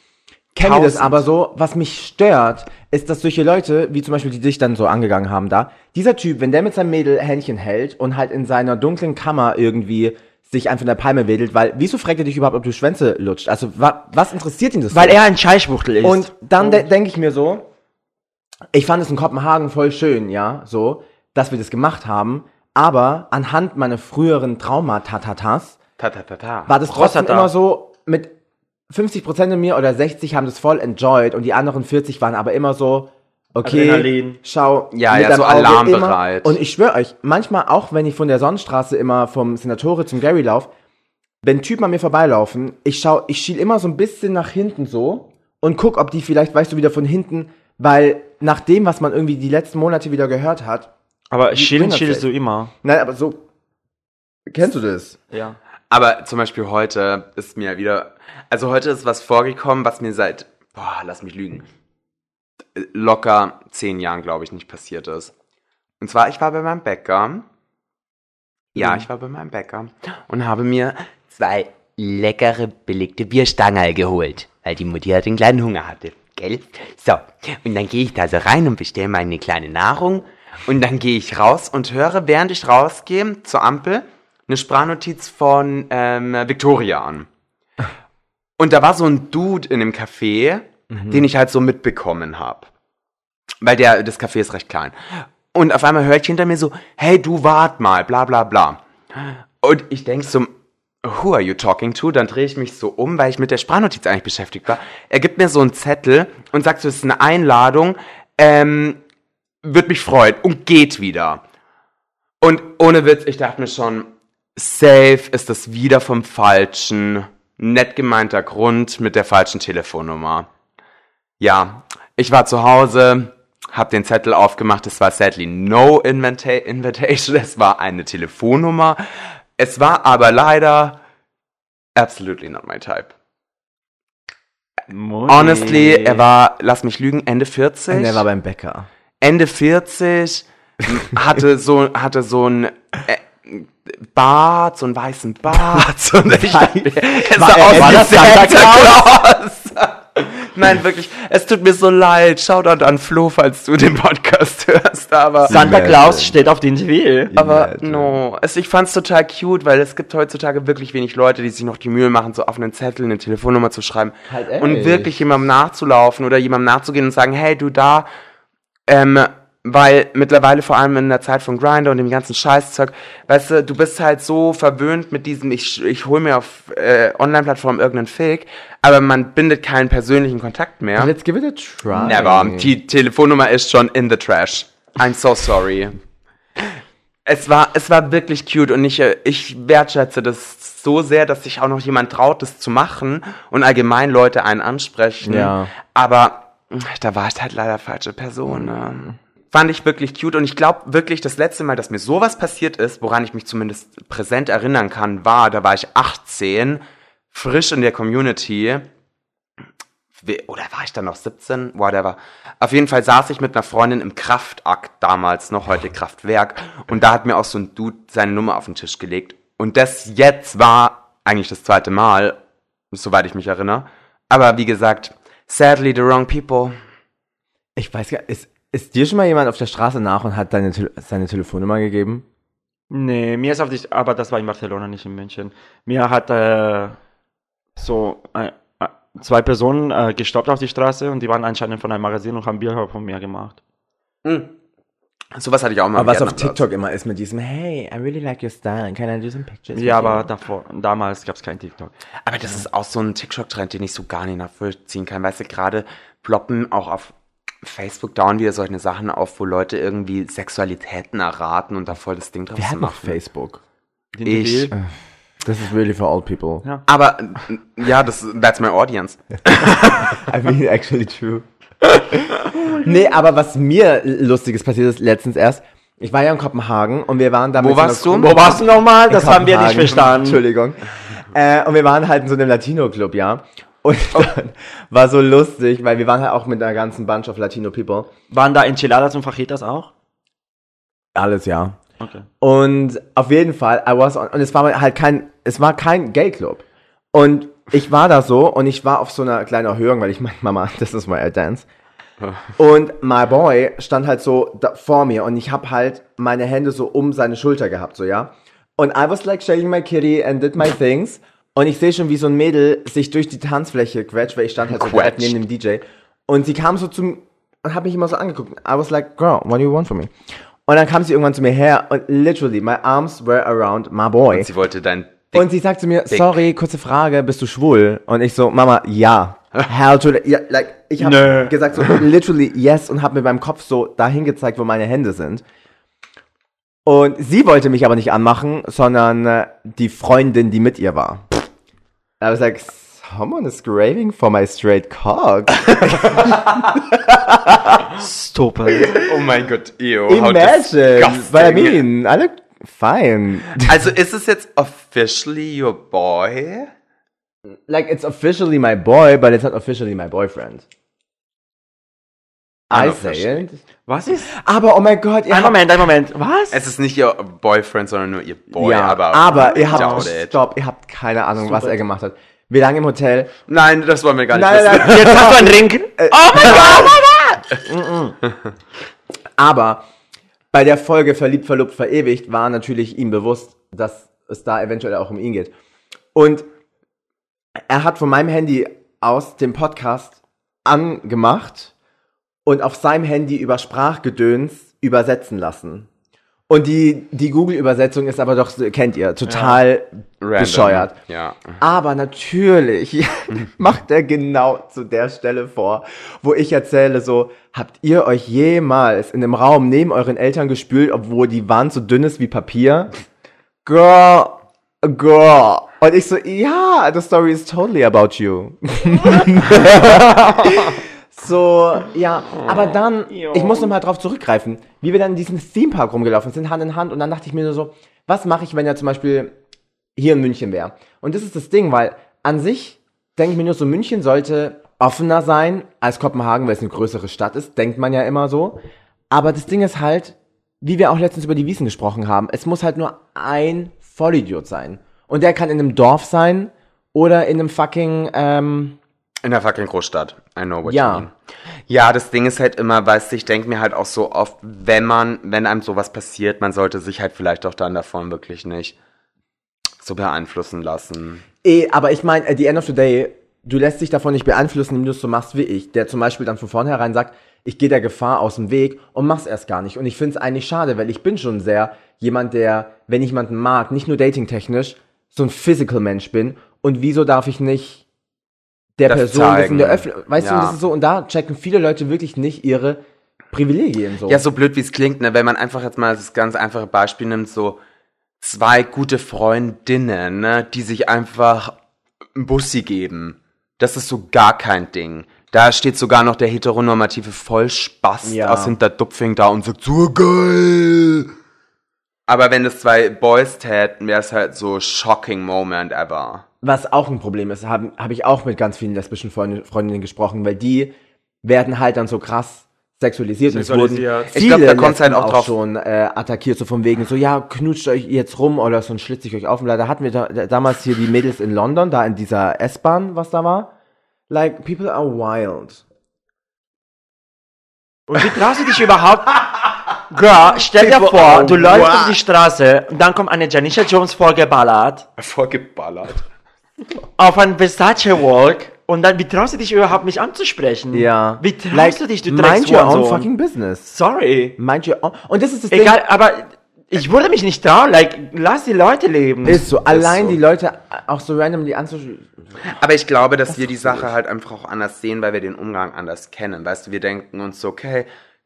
Kenne das Tausend. aber so, was mich stört, ist, dass solche Leute, wie zum Beispiel die dich dann so angegangen haben da, dieser Typ, wenn der mit seinem Mädel Händchen hält und halt in seiner dunklen Kammer irgendwie sich einfach in der Palme wedelt, weil, wieso fragt er dich überhaupt, ob du Schwänze lutscht? Also, wa was interessiert ihn das Weil so? er ein Scheißbuchtel ist. Und dann de denke ich mir so, ich fand es in Kopenhagen voll schön, ja, so, dass wir das gemacht haben, aber anhand meiner früheren Traumata-Tatas Ta ta ta war das trotzdem immer so, mit 50% in mir oder 60 haben das voll enjoyed und die anderen 40 waren aber immer so, okay, Adrenalin. schau, Ja, ja, so Auge alarmbereit. Immer. Und ich schwöre euch, manchmal auch, wenn ich von der Sonnenstraße immer vom Senatore zum Gary lauf, wenn Typen an mir vorbeilaufen, ich schau, ich schiel immer so ein bisschen nach hinten so und guck, ob die vielleicht, weißt du, wieder von hinten, weil nach dem, was man irgendwie die letzten Monate wieder gehört hat, aber Fingerfeld. chillst du immer. nein, aber so, kennst du das? Ja. Aber zum Beispiel heute ist mir wieder, also heute ist was vorgekommen, was mir seit, boah, lass mich lügen, locker zehn Jahren, glaube ich, nicht passiert ist. Und zwar, ich war bei meinem Bäcker. Ja, ich war bei meinem Bäcker und habe mir zwei leckere, belegte Bierstangerl geholt, weil die Mutti halt einen kleinen Hunger hatte, gell? So, und dann gehe ich da so rein und bestelle meine kleine Nahrung und dann gehe ich raus und höre, während ich rausgehe zur Ampel, eine Sprachnotiz von ähm, Victoria an. Und da war so ein Dude in dem Café, den ich halt so mitbekommen habe. Weil der, das Café ist recht klein. Und auf einmal höre ich hinter mir so, hey, du wart mal, bla bla bla. Und ich denk so, who are you talking to? Dann drehe ich mich so um, weil ich mit der Sprachnotiz eigentlich beschäftigt war. Er gibt mir so einen Zettel und sagt so, es ist eine Einladung, ähm, wird mich freuen und geht wieder. Und ohne Witz, ich dachte mir schon, safe ist das wieder vom falschen, nett gemeinter Grund mit der falschen Telefonnummer. Ja, ich war zu Hause, hab den Zettel aufgemacht, es war sadly no invita invitation, es war eine Telefonnummer. Es war aber leider absolutely not my type. Honestly, er war, lass mich lügen, Ende 40. Und er war beim Bäcker. Ende 40, hatte so, hatte so ein äh, Bart, so einen weißen Bart. So ein, ich, es War sah aus Santa wie Santa Claus. Nein, wirklich, es tut mir so leid. Shoutout an Flo, falls du den Podcast hörst, aber... Santa. Claus steht auf den Twill. Aber no, es, ich fand's total cute, weil es gibt heutzutage wirklich wenig Leute, die sich noch die Mühe machen, so auf einen Zettel eine Telefonnummer zu schreiben Halt echt. und wirklich jemandem nachzulaufen oder jemandem nachzugehen und sagen, hey, du da, ähm, weil mittlerweile vor allem in der Zeit von Grindr und dem ganzen Scheißzeug, weißt du, du bist halt so verwöhnt mit diesem, ich, ich hol mir auf äh, Online-Plattformen irgendeinen Fake, aber man bindet keinen persönlichen Kontakt mehr. Let's give it a try. Never. Die Telefonnummer ist schon in the trash. I'm so sorry. Es war, es war wirklich cute und ich, äh, ich wertschätze das so sehr, dass sich auch noch jemand traut, das zu machen und allgemein Leute einen ansprechen. Ja. Aber da war ich halt leider falsche Person. Ne? Fand ich wirklich cute und ich glaube wirklich, das letzte Mal, dass mir sowas passiert ist, woran ich mich zumindest präsent erinnern kann, war, da war ich 18, frisch in der Community oder war ich dann noch 17? Whatever. Auf jeden Fall saß ich mit einer Freundin im Kraftakt damals noch, heute Kraftwerk. Und da hat mir auch so ein Dude seine Nummer auf den Tisch gelegt. Und das jetzt war eigentlich das zweite Mal, soweit ich mich erinnere. Aber wie gesagt, sadly the wrong people. Ich weiß gar ist, ist dir schon mal jemand auf der Straße nach und hat deine, Tele seine Telefonnummer gegeben? Nee, mir ist auf die, aber das war in Barcelona, nicht in München. Mir hat äh, so äh, äh, zwei Personen äh, gestoppt auf die Straße und die waren anscheinend von einem Magazin und haben Bilder von mir gemacht. Sowas hatte ich auch mal. Aber was auf. TikTok immer ist mit diesem, hey, I really like your style, can I do some pictures? Ja, with you?" aber davor, damals gab es kein TikTok. Aber das ist auch so ein TikTok-Trend, den ich so gar nicht nachvollziehen kann. Weißt du, gerade ploppen auch auf Facebook dauern wieder solche Sachen auf, wo Leute irgendwie Sexualitäten erraten und da voll das Ding draus Wer hat noch machen. Facebook? Ich. Das ist really for old people. Ja. Aber äh, ja, das that's my audience. I mean, actually true. nee, aber was mir Lustiges passiert ist letztens erst, ich war ja in Kopenhagen und wir waren da Wo warst du? Wo warst du nochmal? Das haben wir nicht verstanden. Entschuldigung. Äh, und wir waren halt in so einem Latino-Club, ja. Und dann war so lustig, weil wir waren halt auch mit einer ganzen Bunch of Latino People. Waren da Enchiladas und Fajitas auch? Alles, ja. Okay. Und auf jeden Fall, I was on, und es war halt kein, es war kein Gay-Club. Und ich war da so und ich war auf so einer kleinen Erhöhung, weil ich meinte, Mama, this is where I dance. Und my boy stand halt so vor mir und ich habe halt meine Hände so um seine Schulter gehabt, so ja. Und I was like shaking my kitty and did my things. Und ich sehe schon, wie so ein Mädel sich durch die Tanzfläche quetscht, weil ich stand halt so direkt neben dem DJ. Und sie kam so zum und hat mich immer so angeguckt. I was like, girl, what do you want from me? Und dann kam sie irgendwann zu mir her und literally, my arms were around my boy. Sie wollte dein Und sie sagt zu mir, sorry, kurze Frage, bist du schwul? Und ich so, Mama, ja. Hell to the, ja, like, ich habe gesagt so, literally yes und habe mir beim Kopf so dahin gezeigt, wo meine Hände sind. Und sie wollte mich aber nicht anmachen, sondern äh, die Freundin, die mit ihr war. I was like, someone is craving for my straight cock. Stupid. Oh mein Gott, ew, how Imagine. disgusting. But I mean, I look fine. Also ist es jetzt officially your boy? Like, it's officially my boy, but it's not officially my boyfriend. I say Unofficially. it. Was ist? Aber, oh mein Gott, ihr Ein habt Moment, ein Moment. Was? Es ist nicht ihr Boyfriend, sondern nur ihr Boy. ja, aber, aber, ihr habt, stopp, ihr habt keine Ahnung, was er gemacht hat. Wir lagen im Hotel. Nein, das wollen wir gar nicht Nein, wissen. nein. Jetzt hast du ein Ring? Oh mein Gott! Aber bei der Folge Verliebt, Verlobt, Verewigt war natürlich ihm bewusst, dass es da eventuell auch um ihn geht. Und er hat von meinem Handy aus den Podcast angemacht und auf seinem Handy über Sprachgedöns übersetzen lassen. Und die, die Google-Übersetzung ist aber doch, kennt ihr, total Random. bescheuert. Ja. Aber natürlich macht er genau zu der Stelle vor, wo ich erzähle so, habt ihr euch jemals in einem Raum neben euren Eltern gespült, obwohl die Wand so dünn ist wie Papier? Girl, girl. Und ich so, ja, the story is totally about you. so, ja, aber dann, ich muss nochmal drauf zurückgreifen, wie wir dann in diesem Theme Park rumgelaufen sind, Hand in Hand, und dann dachte ich mir nur so, was mache ich, wenn er zum Beispiel hier in München wäre. Und das ist das Ding, weil an sich denke ich mir nur so, München sollte offener sein als Kopenhagen, weil es eine größere Stadt ist, denkt man ja immer so. Aber das Ding ist halt, wie wir auch letztens über die Wiesen gesprochen haben, es muss halt nur ein Vollidiot sein. Und der kann in einem Dorf sein oder in einem fucking, ähm, In der fucking Großstadt. I know what Ja. you mean. Ja, das Ding ist halt immer, weißt du, ich denke mir halt auch so oft, wenn man, wenn einem sowas passiert, man sollte sich halt vielleicht auch dann davon wirklich nicht so beeinflussen lassen. eh, aber ich meine, at the end of the day, du lässt dich davon nicht beeinflussen, indem du es so machst wie ich, der zum Beispiel dann von vornherein sagt, ich gehe der Gefahr aus dem Weg und mach's erst gar nicht. Und ich finde es eigentlich schade, weil ich bin schon sehr jemand, der, wenn ich jemanden mag, nicht nur datingtechnisch, so ein physical Mensch bin. Und wieso darf ich nicht der Das Person das in der zeigen. Öffentlichkeit, weißt du, Ja. und das ist so, und da checken viele Leute wirklich nicht ihre Privilegien so. Ja, so blöd wie es klingt, ne, wenn man einfach jetzt mal das ganz einfache Beispiel nimmt, so zwei gute Freundinnen, ne, die sich einfach einen Bussi geben. Das ist so gar kein Ding. Da steht sogar noch der heteronormative Vollspast Ja. aus Hinterdupfing da und sagt, so geil. Aber wenn es zwei Boys täten, wäre es halt so shocking moment ever. Was auch ein Problem ist, habe hab ich auch mit ganz vielen lesbischen Freund, Freundinnen gesprochen, weil die werden halt dann so krass sexualisiert. Und es Sexualisiert. wurden Ich glaub, viele da kommt's halt Lesben auch drauf- schon äh, attackiert, so von wegen so, ja, knutscht euch jetzt rum oder so und schlitzt ich euch auf. Und leider hatten wir da, da, damals hier die Mädels in London, da in dieser S-Bahn, was da war. Like, people are wild. Und wie traust du dich überhaupt? Girl, stell dir People vor, are du läufst wild. auf die Straße und dann kommt eine Janisha Jones vorgeballert Vorgeballert. Auf ein Versace Walk und dann, wie traust du dich überhaupt, mich anzusprechen? Ja. Wie traust like, du dich, du Mind your own fucking business. Sorry. Mind your own. Und das ist das Egal, Ding. aber Ich würde mich nicht trauen, like, lass die Leute leben. Ist so, allein so. die Leute auch so randomly anzuschauen. Aber ich glaube, dass wir die Sache halt einfach auch anders sehen, weil wir den Umgang anders kennen. Weißt du, wir denken uns so, okay,